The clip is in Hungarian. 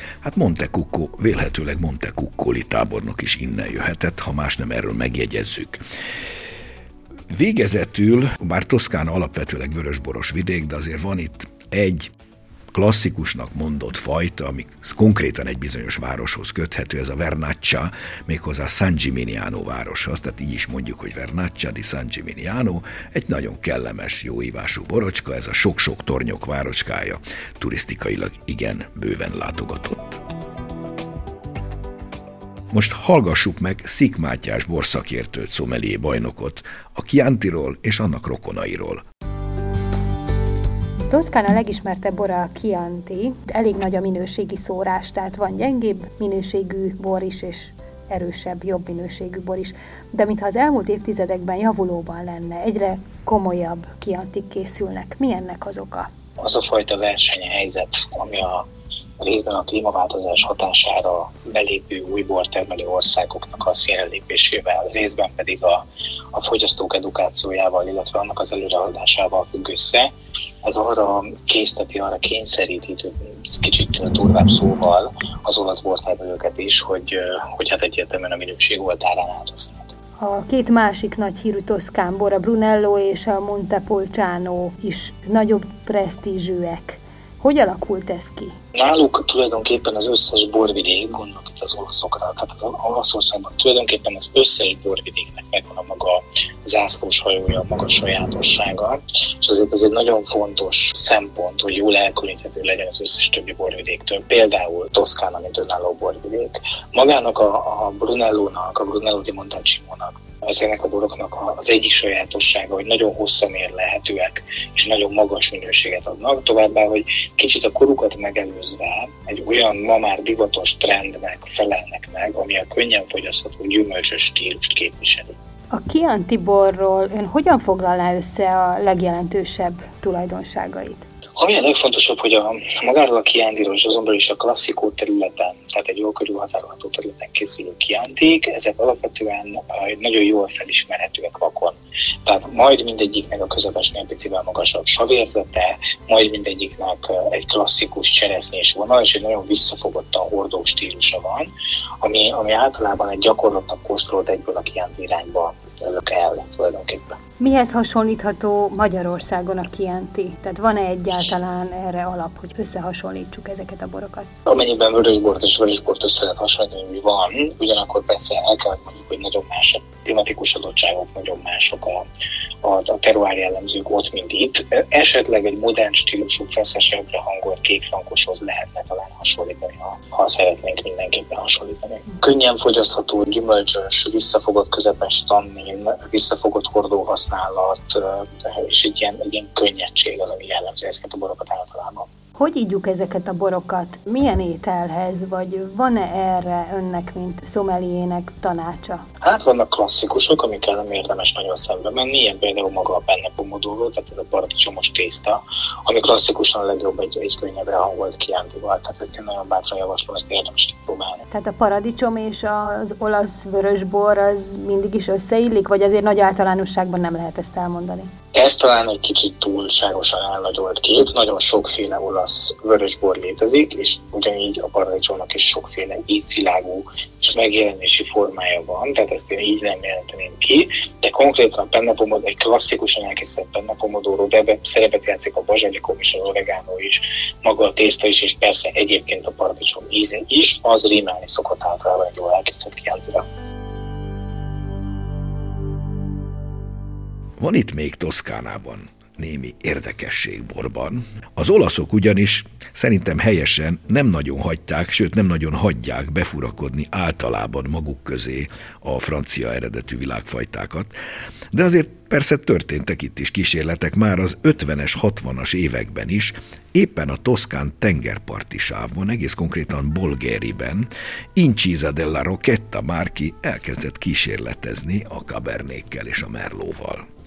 Hát Monte Cucco, vélhetőleg Monte Cuccoli tábornok is innen jöhetett, ha más nem erről megjegyezzük. Végezetül, bár Toszkána alapvetőleg vörösboros vidék, de azért van itt egy klasszikusnak mondott fajta, ami konkrétan egy bizonyos városhoz köthető, ez a Vernaccia, méghozzá San Gimignano városhoz, tehát így is mondjuk, hogy Vernaccia di San Gimignano, egy nagyon kellemes, jó ívású borocska, ez a sok-sok tornyok várocskája, turisztikailag igen bőven látogatott. Most hallgassuk meg Szik Mátyás borszakértőt, szomelié bajnokot, a Chiantiról és annak rokonairól. Toszkán a legismertebb bora a Chianti, elég nagy a minőségi szórás, tehát van gyengébb minőségű bor is, és erősebb, jobb minőségű bor is. De mintha az elmúlt évtizedekben javulóban lenne, egyre komolyabb kiantik készülnek. Mi ennek az oka? Az a fajta versenyhelyzet, ami a részben a klímaváltozás hatására belépő új bortermelő országoknak a színrelépésével, részben pedig a, a fogyasztók edukációjával, illetve annak az előreadásával függ össze. Ez arra készteti, arra kényszeríti, kicsit turvább szóval az olasz bortermelőket is, hogy, hogy hát egyértelműen a minőség oltárán áldoznak. A két másik nagy hírű toszkán bor, Brunello és a Montepulciano is nagyobb presztízsűek. Hogy alakult ez ki? Náluk tulajdonképpen az összes borvidék, gondolok itt az olaszokra, tehát az Olaszországban tulajdonképpen az összes borvidéknek megvan a maga zászlós hajója, a maga sajátossága, és azért ez egy nagyon fontos szempont, hogy jól elkülöníthető legyen az összes többi borvidéktől, például Toszkána, mint önálló borvidék. Magának a, a Brunellónak, a Brunello di Montalcino-nak ezeknek a boroknak az egyik sajátossága, hogy nagyon hosszan lehetőek, és nagyon magas minőséget adnak, továbbá, hogy kicsit a korukat megelőzve egy olyan ma már divatos trendnek felelnek meg, ami a könnyen fogyasztható gyümölcsös stílust képviseli. A Chianti borról ön hogyan foglalná össze a legjelentősebb tulajdonságait? Ami a legfontosabb, hogy a magáról a kiándiról és azonban is a klasszikó területen, tehát egy jól körülhatárolható területen készülő kiánték, ezek alapvetően nagyon jól felismerhetőek vakon. Tehát majd mindegyiknek a közepesnél picivel magasabb savérzete, majd mindegyiknek egy klasszikus cseresznyés vonal, és egy nagyon visszafogottan hordó stílusa van, ami, ami általában egy gyakorlatabb kóstolt egyből a kiánti irányba önök el tulajdonképpen. Mihez hasonlítható Magyarországon a Chianti? Tehát van-e egyáltalán erre alap, hogy összehasonlítsuk ezeket a borokat? Amennyiben vörösbort és vörösbort össze lehet hasonlítani, hogy van, ugyanakkor persze el kell mondjuk, hogy nagyon más a klimatikus adottságok, nagyon mások a, a, a teruár jellemzők ott, mint itt. Esetleg egy modern stílusú, feszesebbre hangolt kékfrankoshoz lehetne talán hasonlítani, ha, ha szeretnénk mindenképpen hasonlítani. Könnyen fogyasztható, gyümölcsös, visszafogott közepes tannin, visszafogott hordó használat, és egy ilyen, egy ilyen könnyedség az, ami jellemzi ezeket a borokat általában. Hogy ígyuk ezeket a borokat? Milyen ételhez, vagy van-e erre önnek, mint szomeliének tanácsa? Hát vannak klasszikusok, amikkel nem érdemes nagyon szembe menni, ilyen például maga a benne pomodoro, tehát ez a paradicsomos tészta, ami klasszikusan a legjobb egy, egy könnyebbre hangolt kiántival, tehát ezt én nagyon bátran javaslom, ezt érdemes kipróbálni. Tehát a paradicsom és az olasz vörösbor az mindig is összeillik, vagy azért nagy általánosságban nem lehet ezt elmondani? Ez talán egy kicsit túlságosan elnagyolt kép, nagyon sokféle olasz vörösbor létezik, és ugyanígy a paradicsomnak is sokféle ízvilágú és megjelenési formája van, tehát ezt én így nem jelenteném ki, de konkrétan a pennapomodoro, egy klasszikusan elkészített pennapomodoro, de ebben szerepet játszik a bazsalikom és az oregano is, maga a tészta is, és persze egyébként a paradicsom íze is, az rímelni szokott általában egy jól elkészített kiállítira. Van itt még Toszkánában némi érdekesség borban. Az olaszok ugyanis szerintem helyesen nem nagyon hagyták, sőt nem nagyon hagyják befurakodni általában maguk közé a francia eredetű világfajtákat, de azért persze történtek itt is kísérletek már az 50-es, 60-as években is, éppen a toszkán tengerparti sávban, egész konkrétan Bolgériben, Incisa della Rocchetta Márki elkezdett kísérletezni a kabernékkel és a merlóval